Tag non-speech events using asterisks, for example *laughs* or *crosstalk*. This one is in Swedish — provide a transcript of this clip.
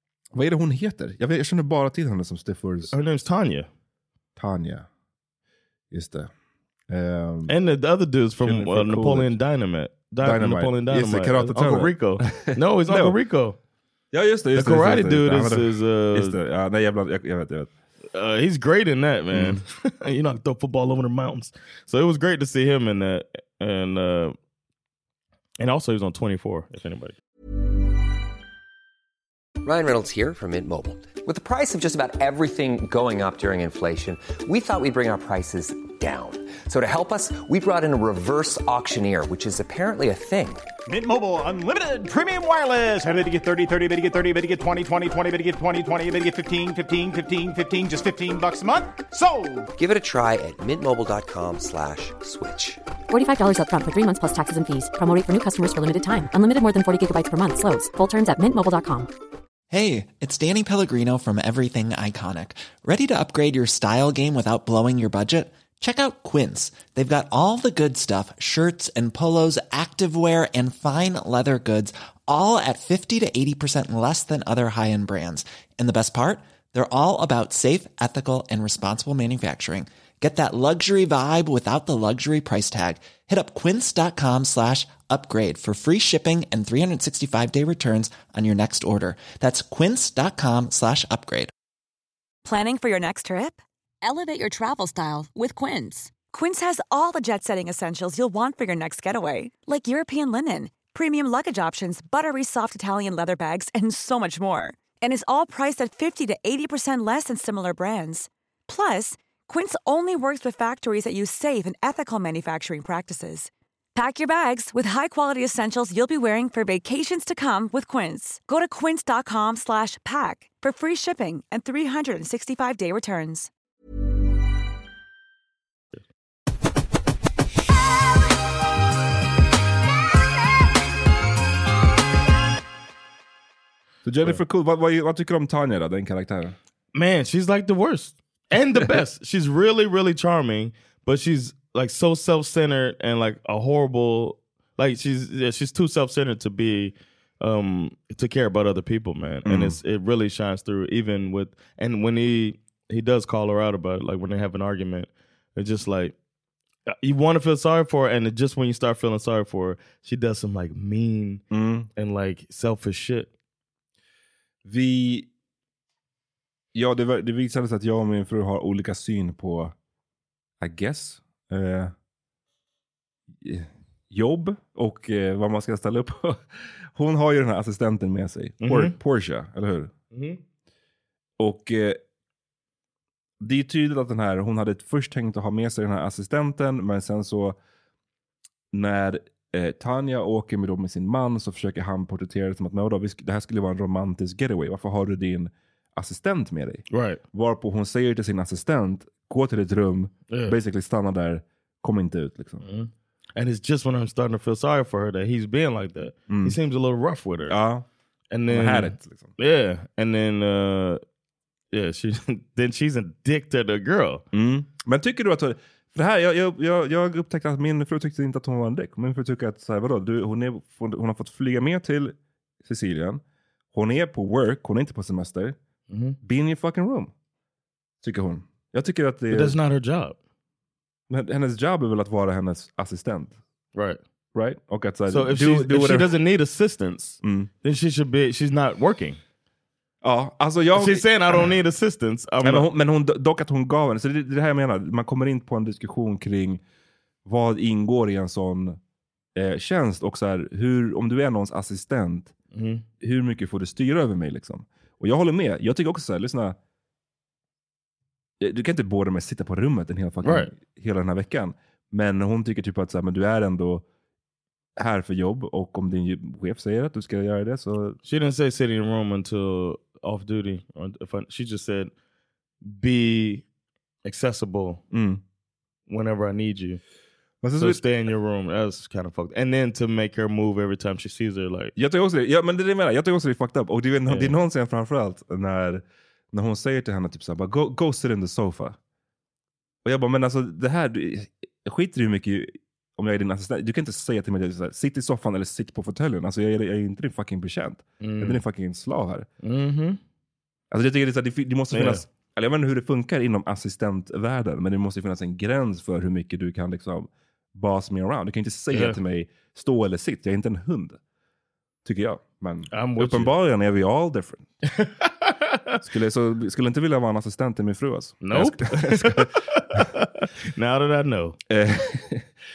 vad är det hon heter? Jag, vet, jag känner bara till henne som Stiffers Her name's Tanya. Tanya. Just det. Ehm, And the, the other dude's from Jennifer uh, Napoleon Dynamite. Di- Dynamite. Napoleon Yes, the Dynamite. Karate Uncle Turtle. *laughs* Rico. No, he's Uncle No. Rico. ja just det. The Just det, Karate just det, Dude just is, det. is *laughs* Just uh, det. Ja, nej, jag, bland, jag, jag vet. Jag vet. uh, he's great in that man. *laughs* Mm-hmm. you know, I can throw football over the mountains. So it was great to see him in that, and uh, and also he was on Twenty Four. If anybody, Ryan Reynolds here from Mint Mobile. With the price of just about everything going up during inflation, we thought we'd bring our prices down. So to help us, we brought in a reverse auctioneer, which is apparently a thing. Mint Mobile unlimited premium wireless. Ready to get 30, 30, bet you get 30, bet you get 20, 20, 20, bet you get 20, 20, bet you get 15, 15, 15, 15 just 15 bucks a month. Sold. Give it a try at mintmobile.com slash switch. $45 upfront for three months plus taxes and fees. Promo rate for new customers for limited time. Unlimited more than 40 gigabytes per month. Slows. Full terms at mintmobile.com. Hey, it's Danny Pellegrino from Everything Iconic. Ready to upgrade your style game without blowing your budget? Check out Quince. They've got all the good stuff shirts and polos, activewear, and fine leather goods, all at 50 to 80% less than other high end brands. And the best part? They're all about safe, ethical, and responsible manufacturing. Get that luxury vibe without the luxury price tag. Hit up quince.com slash upgrade for free shipping and 365-day returns on your next order. That's quince.com slash upgrade. Planning for your next trip? Elevate your travel style with Quince. Quince has all the jet setting essentials you'll want for your next getaway, like European linen, premium luggage options, buttery soft Italian leather bags, and so much more. And is all priced at 50 to 80% less than similar brands. Plus, Quince only works with factories that use safe and ethical manufacturing practices. Pack your bags with high-quality essentials you'll be wearing for vacations to come with Quince. Go to quince.com slash pack for free shipping and 365-day returns. Så Jennifer Cool, vad, vad, vad tycker du om Tanya då, den karaktären? man, she's like the worst and the best. she's really, really charming, but she's like so self centered and like a horrible. Like she's yeah, she's too self centered to be um to care about other people, man. And it's it really shines through even with and when he he does call her out about it, like when they have an argument, it's just like uh, you want to feel sorry for her, and it just when you start feeling sorry for her, she does some like mean and like selfish shit. Vi... Ja, det, var- det visade sig att jag och min fru har olika syn på, I guess, eh, jobb och eh, vad man ska ställa upp på. *laughs* Hon har ju den här assistenten med sig, Por Mhm. Portia, eller hur? Och eh, det är tydligt att den här, hon hade först tänkt att ha med sig den här assistenten, men sen så när eh, Tanja åker med, då med sin man så försöker han porträttera det som att "Men vadå, vi sk- det här skulle vara en romantisk getaway. Varför har du din assistent med dig? Right. Varpå hon säger till sin assistent, gå till ditt rum, Yeah. basically stanna där, kom inte ut. Liksom. And it's just when I'm starting to feel sorry for her that he's being like that. He seems a little rough with her. Ja, and hon then Mm. Uh-huh. had it. Liksom. Yeah, and then uh yeah, she *laughs* then she's a dick to the girl. Mm. Men tycker du att... För det här, jag, jag, jag, jag upptäckte att min fru tyckte inte att hon var en däck. Min fru tycker att så här, vadå, du, hon, är, hon har fått flyga med till Sicilien. Hon är på work, hon är inte på semester. Mm-hmm. Be in your fucking room. Tycker hon. Jag tycker att det But är, that's not her job. men hennes jobb är väl att vara hennes assistent. Right. Right? Och att så här, So if, do- she's- do if she whatever- Mm. doesn't need assistance, then she should be she's not working. Ja, alltså jag... She's saying I don't need assistance. I'm Nej, men, not- hon, men hon, dock att hon gav henne. Så det det är det här jag menar. Man kommer in på en diskussion kring vad ingår i en sån eh, tjänst och så här, hur, om du är någons assistent, hur mycket får du styra över mig? Liksom? Och jag håller med. Jag tycker också så här, lyssna. Eh, Du kan inte båda med sitta på rummet en hel fucking, Right. hela den här veckan. Men hon tycker typ att så här, men du är ändå här för jobb och om din chef säger att du ska göra det så... she didn't say sit in your room until off duty. Or if I, she just said be accessible Mm. whenever I need you. Men sen So så stay in your room. That's kind of fucked. And then to make her move every time she sees her, like Jag tycker också det. Ja, men det är det jag menar. Jag tycker också det är fucked up. Och det är, Ja. det är någon scen framförallt när, när hon säger till henne typ såhär, bara, go, go sit in the sofa. Och jag bara, men alltså det här, du, jag skiter i hur mycket i- om jag är din assistent. Du kan inte säga till mig att jag- så här, sitt i soffan eller sitt på fåtöljen. Alltså jag är, jag är inte din fucking betjänt. Mm. Jag är din fucking slav här. mm-hmm. Alltså jag tycker det, är så här, det, fi- det måste Ja. finnas, eller jag vet inte hur det funkar inom assistentvärlden, men det måste finnas en gräns för hur mycket du kan liksom boss me around. Du kan inte säga Ja. till mig, stå eller sitt. Jag är inte en hund. Tycker jag. Men I'm with you. uppenbarligen är vi all different. *laughs* skulle, så, skulle inte vilja vara en assistent till min fru alltså. Nope. *laughs* *laughs* now that I know. Eh, *laughs*